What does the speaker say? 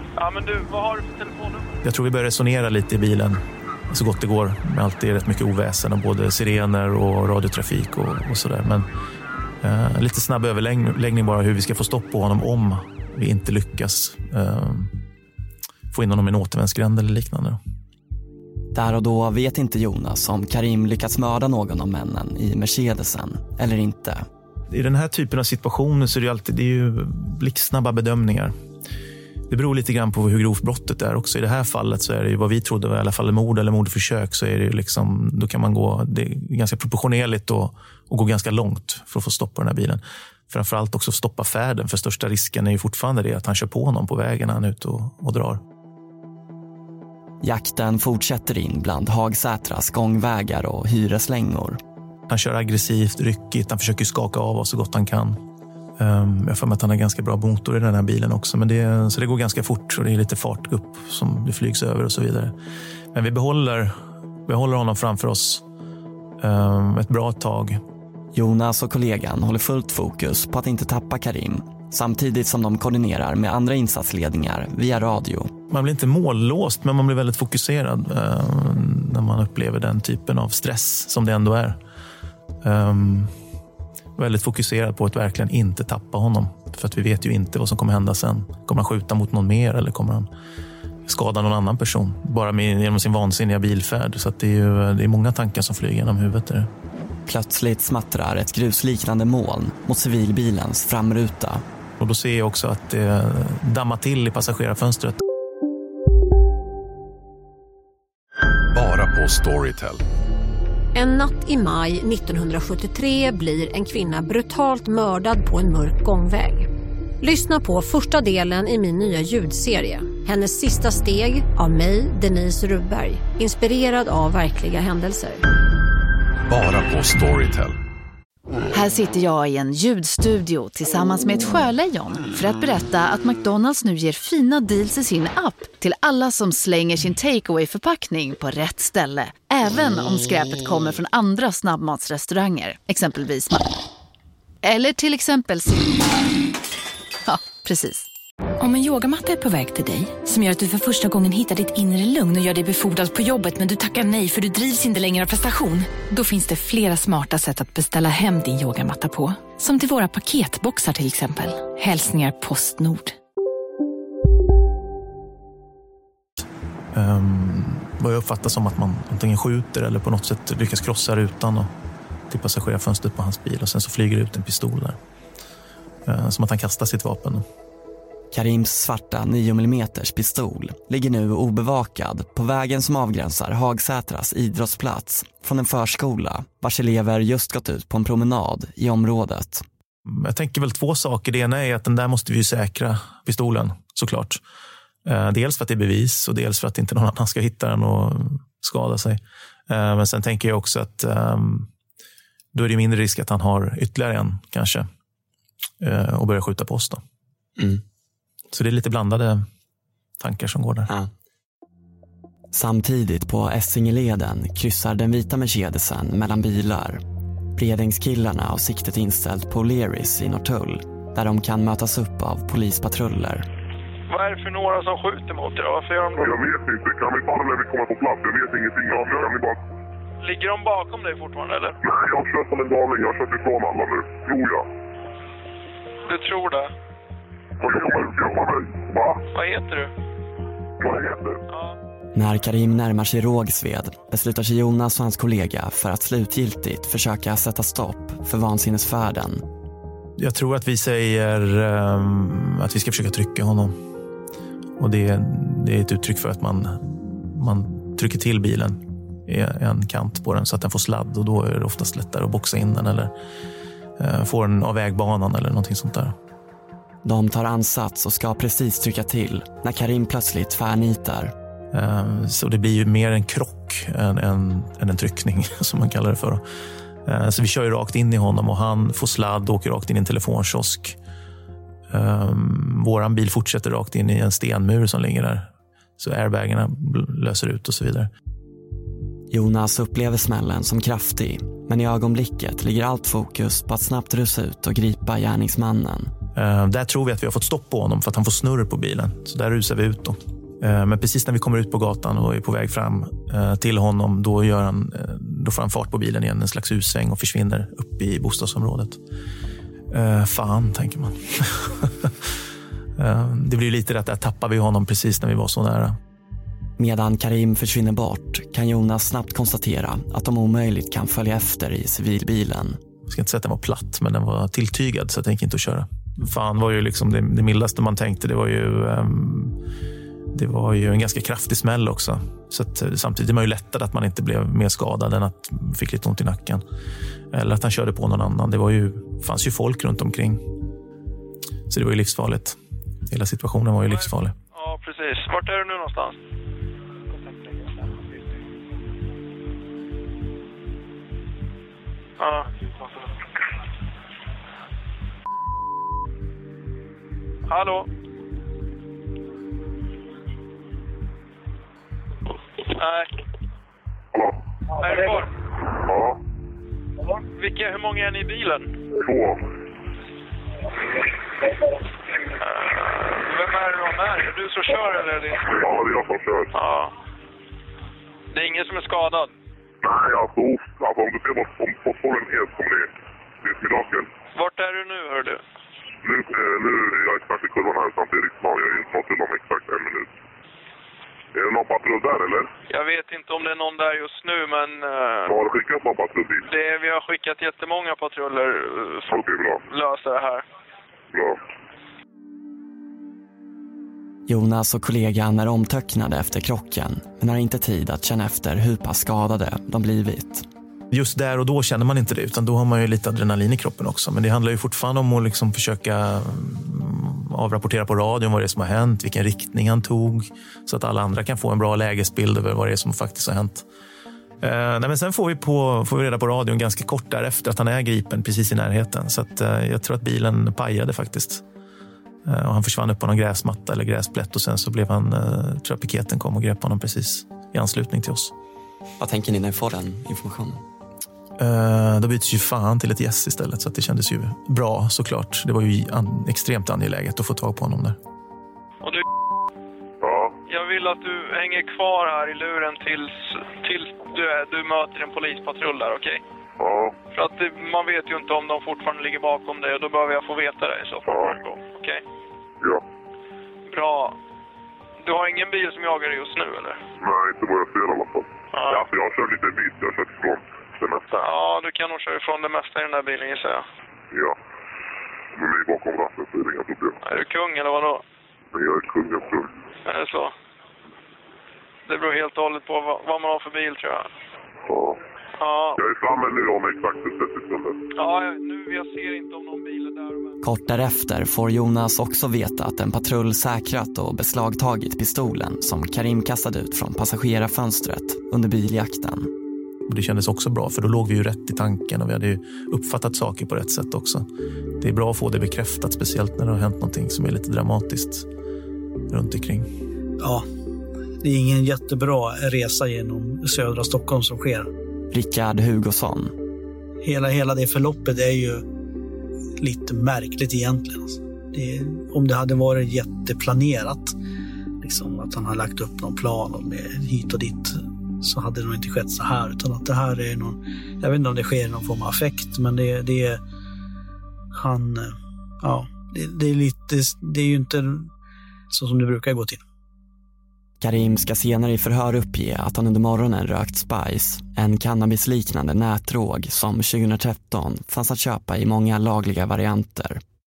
Ja, men du, vad har du för telefonnummer? Jag tror vi börjar resonera lite i bilen så gott det går. Med allt är rätt mycket oväsen och både sirener och radiotrafik och, och sådär. Men eh, lite snabb överläggning bara hur vi ska få stopp på honom om vi inte lyckas eh, få in honom i en återvändsgränd eller liknande. Där och då vet inte Jonas om Karim lyckats mörda någon av männen i Mercedesen eller inte. I den här typen av situationer så är det, alltid, det är ju blixtsnabba bedömningar. Det beror lite grann på hur grovt brottet är också. I det här fallet så är det ju vad vi trodde var i alla fall mord eller mordförsök. Så är det ju liksom, då kan man gå, det är ganska proportionerligt och, och gå ganska långt för att få stopp på den här bilen. Framförallt också stoppa färden, för största risken är ju fortfarande det att han kör på honom på vägen när han är ute och, och drar. Jakten fortsätter in bland Hagsätras gångvägar och hyreslängor. Han kör aggressivt, ryckigt, han försöker skaka av oss så gott han kan. Um, jag har för mig att han har ganska bra motor i den här bilen också. Men det, så det går ganska fort och det är lite fart upp som det flygs över och så vidare. Men vi behåller, vi håller honom framför oss um, ett bra tag. Jonas och kollegan håller fullt fokus på att inte tappa Karim samtidigt som de koordinerar med andra insatsledningar via radio. Man blir inte mållåst, men man blir väldigt fokuserad eh, när man upplever den typen av stress som det ändå är. Um, väldigt fokuserad på att verkligen inte tappa honom. För att vi vet ju inte vad som kommer hända sen. Kommer han skjuta mot någon mer eller kommer han skada någon annan person? Bara med, genom sin vansinniga bilfärd. Så det, är ju, det är många tankar som flyger genom huvudet. Där. Plötsligt smattrar ett grusliknande moln mot civilbilens framruta. Och då ser jag också att det dammar till i passagerarfönstret. Bara på Storytel. En natt i maj 1973 blir en kvinna brutalt mördad på en mörk gångväg. Lyssna på första delen i min nya ljudserie. Hennes sista steg av mig, Denise Rubberg. Inspirerad av verkliga händelser. Bara på Storytel. Här sitter jag i en ljudstudio tillsammans med ett sjölejon för att berätta att McDonalds nu ger fina deals i sin app till alla som slänger sin takeaway förpackning på rätt ställe. Även om skräpet kommer från andra snabbmatsrestauranger, exempelvis Eller till exempel Ja, precis. Om en yogamatta är på väg till dig, som gör att du för första gången hittar ditt inre lugn och gör dig befordrad på jobbet men du tackar nej för du drivs inte längre av prestation. Då finns det flera smarta sätt att beställa hem din yogamatta på. Som till våra paketboxar till exempel. Hälsningar Postnord. Um, vad jag uppfattar som att man antingen skjuter eller på något sätt lyckas krossa rutan och till passagerarfönstret på hans bil och sen så flyger det ut en pistol där. Uh, som att han kastar sitt vapen. Karims svarta 9 mm pistol ligger nu obevakad på vägen som avgränsar Hagsätras idrottsplats från en förskola vars elever just gått ut på en promenad i området. Jag tänker väl två saker. Det ena är att den där måste vi säkra pistolen såklart. Eh, Dels för att det är bevis och dels för att inte någon annan ska hitta den och skada sig. Eh, Men sen tänker jag också att ehm, då är det mindre risk att han har ytterligare en kanske eh, och börjar skjuta på oss. Då. Mm. Så det är lite blandade tankar som går där. Ja. Samtidigt på Essingeleden kryssar den vita Mercedesen mellan bilar. Bredängskillarna har siktet inställt på O'Learys i Norrtull där de kan mötas upp av polispatruller. Vad är det för några som skjuter mot er? Varför gör de det? Jag vet inte. Kan vi ta det när vi kommer på plats? Jag vet ingenting. Jag, kan ni bara... Ligger de bakom dig fortfarande eller? Nej, jag har kört som en galning. Jag har kört ifrån alla nu. Tror jag. Du tror det? Vad jobbar du? Jobbar mig? Va? Vad heter du? Vad heter? När Karim närmar sig Rågsved beslutar sig Jonas och hans kollega för att slutgiltigt försöka sätta stopp för vansinnesfärden. Jag tror att vi säger ehm, att vi ska försöka trycka honom. Och det, det är ett uttryck för att man man trycker till bilen i en kant på den så att den får sladd och då är det oftast lättare att boxa in den eller eh, få den av vägbanan eller någonting sånt där. De tar ansats och ska precis trycka till när Karim plötsligt tvärnitar. Eh, Så det blir ju mer en krock än, än, än en tryckning, som man kallar det för. Eh, Så vi kör ju rakt in i honom och han får sladd och åker rakt in i en telefonkiosk. Um, våran bil fortsätter rakt in i en stenmur som ligger där. Så airbagarna löser ut och så vidare. Jonas upplever smällen som kraftig men i ögonblicket ligger allt fokus på att snabbt rusa ut och gripa gärningsmannen. Eh, där tror vi att vi har fått stopp på honom för att han får snurr på bilen. Så där rusar vi ut. Då. Eh, men precis när vi kommer ut på gatan och är på väg fram eh, till honom, då, gör han, då får han fart på bilen igen, en slags U-sväng och försvinner upp i bostadsområdet. Fan, tänker man. Det blir lite att där tappar vi honom precis när vi var så nära. Medan Karim försvinner bort kan Jonas snabbt konstatera att de omöjligt kan följa efter i civilbilen. Jag ska inte säga att den var platt, men den var tilltygad så den gick inte att köra. Fan var ju liksom det, det mildaste man tänkte. Det var ju, Um, det var ju en ganska kraftig smäll också. Så att, eh, samtidigt är man ju lättad att man inte blev mer skadad än att man fick lite ont i nacken. Eller att han körde på någon annan. Det var ju, fanns ju folk runt omkring. Så det var ju livsfarligt. Hela situationen var ju livsfarlig. Ja, precis. Vart är du nu någonstans? Ja. Hallå? Nej. Är du kvar? Ja. Vilka, hur många är ni i bilen? Två. Vem är det de är? Är du som kör eller? Det... Ja, det är jag som kör. Ja. Det är ingen som är skadad? Nej, alltså, alltså om du ser om fotbollen är så kommer det... Det är ett mirakel. Vart är du nu, hör du? Nu, eh, nu är jag exakt i kurvan här samt Eriksplan. Jag är in till om exakt en minut. Är det någon patrull där eller? Jag vet inte om det är någon där just nu, men... eh, Har du skickat någon patrullbil? det, vi har skickat jättemånga patruller uh, för Okej, bra. att lösa det här. Bra. Jonas och kollegan är omtöcknade efter krocken men har inte tid att känna efter hur pass skadade de blivit. Just där och då känner man inte det, utan då har man ju lite adrenalin i kroppen också. Men det handlar ju fortfarande om att liksom försöka mm, avrapportera på radion vad det är som har hänt, vilken riktning han tog, så att alla andra kan få en bra lägesbild över vad det är som faktiskt har hänt. Eh, nej, men sen får vi, på, får vi reda på radion ganska kort därefter att han är gripen precis i närheten. Så att, eh, jag tror att bilen pajade faktiskt. Eh, och han försvann upp på någon gräsmatta eller gräsplätt och sen så blev han, eh, tror jag piketen kom och grep honom precis i anslutning till oss. Vad tänker ni när ni får den informationen? Eh, Då byts ju fan till ett yes istället, så att det kändes ju bra såklart. Det var ju an- extremt angeläget att få tag på honom där. Och du... Jag vill att du hänger kvar här i luren tills, tills du, är, du möter en polispatrull där, okej? Ja. För att det, man vet ju inte om de fortfarande ligger bakom dig och då behöver jag få veta det i så fall gång. Okej? Ja. Bra. Du har ingen bil som jagar dig just nu, eller? Nej, inte vad jag ser i alla fall. Ja. Alltså, jag kört lite bit. Jag har kört ifrån mesta. Ja, du kan nog köra ifrån det mesta i den där bilen, gissar jag. Ja. Med mig bakom ratten så är det inga problem. Är du kung, eller vadå? Men jag är kungens kung. Är det så? Det beror helt och hållet på vad, man har för bil, tror jag. Ja. Ja, Jag är framme nu om exakt 30 sekunder. ja nu, jag ser inte om någon bil är där. Kort därefter får Jonas också veta att en patrull säkrat och beslagtagit pistolen som Karim kastade ut från passagerarfönstret under biljakten. Och det kändes också bra, för då låg vi ju rätt i tanken och vi hade ju uppfattat saker på rätt sätt också. Det är bra att få det bekräftat, speciellt när det har hänt någonting som är lite dramatiskt runt omkring. Ja, det är ingen jättebra resa genom södra Stockholm som sker. Rickard Hugosson. Hela, hela det förloppet är ju lite märkligt egentligen. Alltså. Det, om det hade varit jätteplanerat, liksom att han har lagt upp någon plan med hit och dit, så hade det nog inte skett så här. Utan att det här är någon, jag vet inte om det sker någon form av affekt, men det, det är, han, ja, det, det är lite, det är ju inte så som det brukar gå till. Karim ska senare i förhör uppge att han under morgonen rökt Spice, en cannabisliknande nätdrog som 2013 fanns att köpa i många lagliga varianter.